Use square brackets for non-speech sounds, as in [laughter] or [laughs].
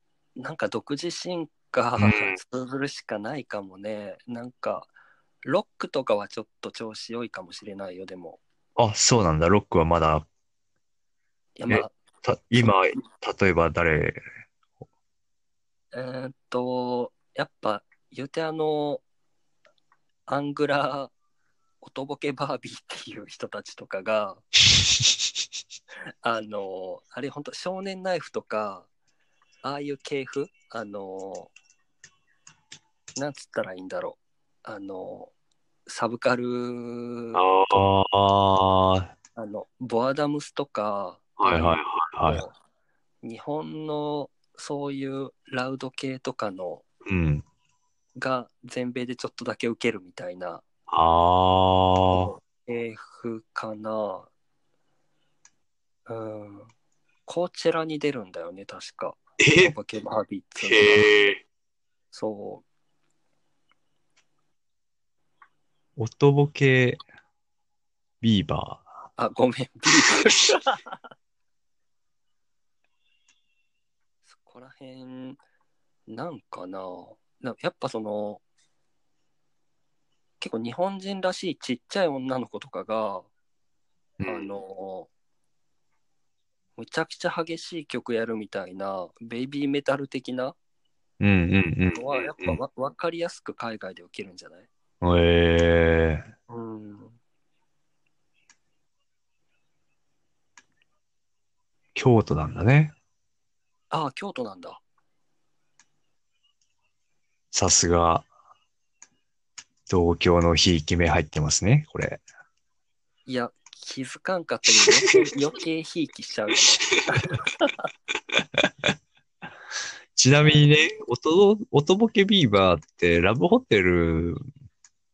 なんか独自進化うん通ずるしかないかもね。なんか、ロックとかはちょっと調子良いかもしれないよ、でも。あ、そうなんだ。ロックはまだ、いや、まあ、た今、例えば誰えーっと、やっぱ、言うてあの、アングラ、おとぼけバービーっていう人たちとかが、あの、あれ、本当少年ナイフとか、ああいう系譜あの、なんつったらいいんだろう。あの、サブカル、ああー、あの、ボアダムスとか、はいはいはいはい。もう日本のそういうラウド系とかのうん。が全米でちょっとだけ受けるみたいなああ。政府かな。うん。こちらに出るんだよね、確か。えお化けバービーっていうのがへえ。そ音ボケ、ビーバー。う。あ、ごめん、ビーバー。そこら辺、なんかな。なやっぱその、結構日本人らしいちっちゃい女の子とかが、うあんの、むちゃくちゃ激しい曲やるみたいな、ベイビーメタル的なうんうんのは、やっぱわ分かりやすく海外で受けるんじゃないうん。ええ。うん。京都なんだね。ああ、京都なんだ。さすが、東京のひいき目入ってますね、これ。いや、気づかんかったけど、余計余 [laughs] 計ひいきしちゃうよね。ちなみにね、音、音ボケビーバーってラブホテル